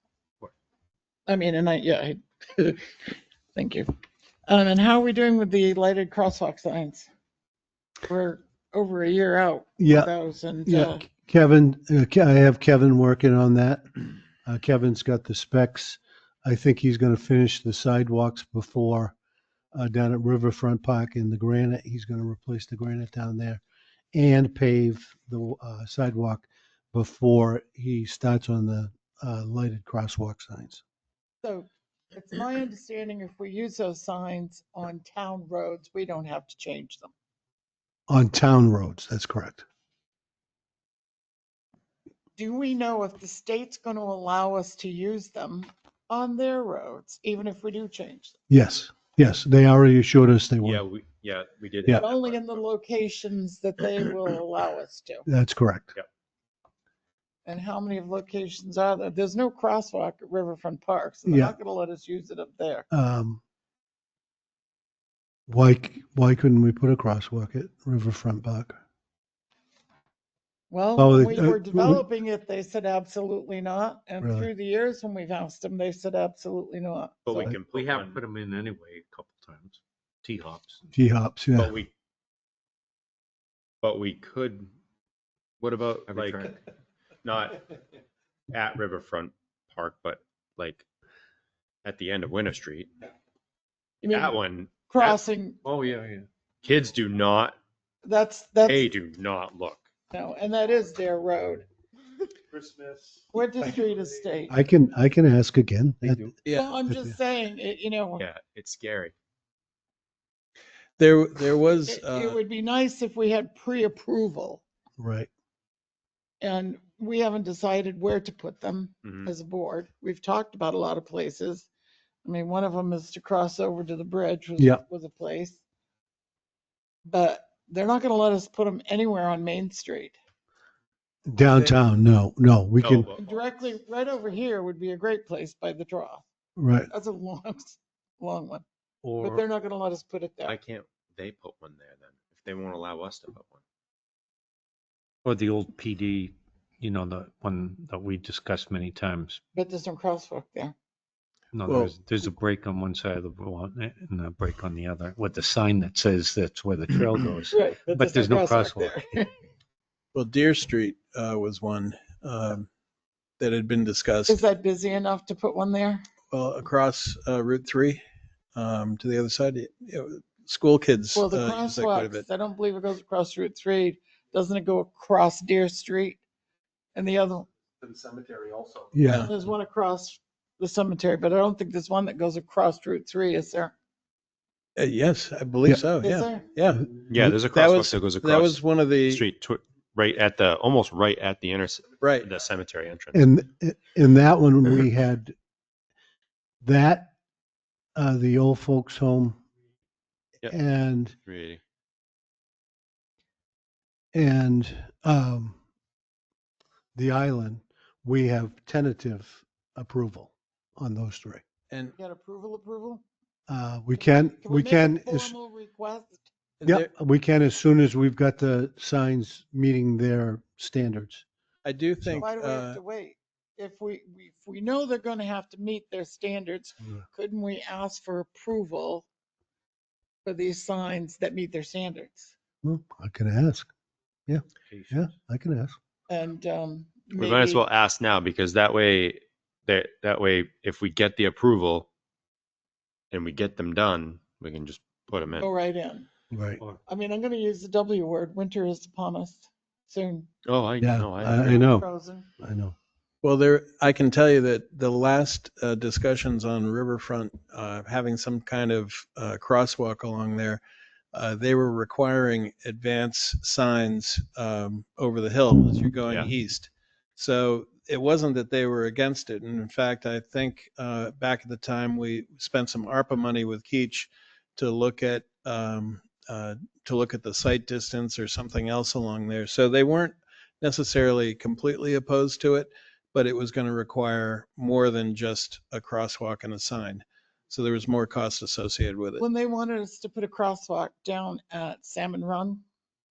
I mean, and I, yeah, I- thank you. Um, and how are we doing with the lighted crosswalk signs? We're over a year out with Yeah, those and, yeah. uh, Kevin, uh, Ke- I have Kevin working on that. Uh, Kevin's got the specs. I think he's going to finish the sidewalks before uh, down at Riverfront Park in the granite. He's going to replace the granite down there and pave the uh, sidewalk before he starts on the uh, lighted crosswalk signs. so it's my understanding if we use those signs on town roads, we don't have to change them. On town roads, that's correct. Do we know if the state's going to allow us to use them on their roads, even if we do change Yes, yes, they already assured us they Yeah, were. we, yeah, we did. Yeah. them? Only in the locations that they will allow us to. That's correct. And how many of locations are there? There's no crosswalk at Riverfront Park, so they're Yeah. not gonna let us use it up there. um, why c- why couldn't we put a crosswalk at Riverfront Park? Well, Oh, when they- we uh, were w- developing it, they said absolutely not. And Really? through the years, when we've asked them, they said absolutely not. But we So- can. We put have one- put them in anyway a couple times, T hops. T hops, yeah. But Oh, we, but we could, what about Every like, track. not at Riverfront Park, but like at the end of Winter Street? You That mean, one, crossing, Oh, yeah, yeah. kids do not, that's, that's, they do not look. no, and that is their road. Christmas. Winter Street is state. I can I can ask again. That- Well, I'm Yeah. just saying, it, you know, it, Yeah, it's scary. There, there was, it uh, would be nice if we had pre-approval. right. And we haven't decided where to put them. Mm-hmm. Mhm. as a board. We've talked about a lot of places. I mean, one of them is to cross over to the bridge was, Yeah. was a place. But they're not gonna let us put them anywhere on Main Street. Downtown, no, no. We No, can but- And Directly, right over here would be a great place by the draw. right. That's a long, long one, but they're Or not gonna let us put it Why there. can't they put one there then? If they won't allow us to put one? or the old PD, you know, the one that we discussed many times. But there's no crosswalk there. No, Well- there's, there's a break on one side of the road and a break on the other with the sign that says that's where the trail goes. Right. But there's no crosswalk. there. well, Deer Street, uh, was one, um, that had been Is discussed, that busy enough to put one there? well, across, uh, Route Three, um, to the other side. It- it- School kids. Well, the uh, use that quite a bit. crosswalks, I don't believe it goes across Route Three. Doesn't it go across Deer Street? And the other, the cemetery also. Yeah. There's one across the cemetery, but I don't think there's one that goes across Route Three, is there? Uh, yes, I Yeah. believe so. Is Oh, Yeah, there? yeah. Yeah, there's a That crosswalk was- that goes That across was one of the the, street, tw- right at the, almost right at the inter, right. the cemetery entrance. And in that one we had that uh the old folks home Yeah. and Really? and um the island, we have tentative approval on those three. And Get approval, approval? Uh, we can, we make a can, as- Formal request, yeah, there- we can as soon as we've got the signs meeting their standards. I do think, why do we have uh, to wait? If we, we- if we know they're gonna have to meet their standards, Mm. Yeah. couldn't we ask for approval for these signs that meet their standards? Well, Hmm, I can ask. Yeah, yeah, I can ask. And, um. We might as maybe- well ask now because that way, that, that way, if we get the approval and we get them done, we can just put them Go Oh, in. right in. Right. Or- I mean, I'm gonna use the W word. Winter is upon us soon. Oh, I Yeah, know. I I I know, Frozen. I know. Well, there, I can tell you that the last uh, discussions on Riverfront, uh, having some kind of uh, crosswalk along there, uh, they were requiring advance signs um, over the hill as you're Yeah. going east. So it wasn't that they were against it. And in fact, I think uh, back at the time, we spent some ARPA money with Keach to look at, um, uh, to look at the site distance or something else along there. So they weren't necessarily completely opposed to it but it was going to require more than just a crosswalk and a sign. So there was more cost associated with it. When they wanted us to put a crosswalk down at Salmon Run,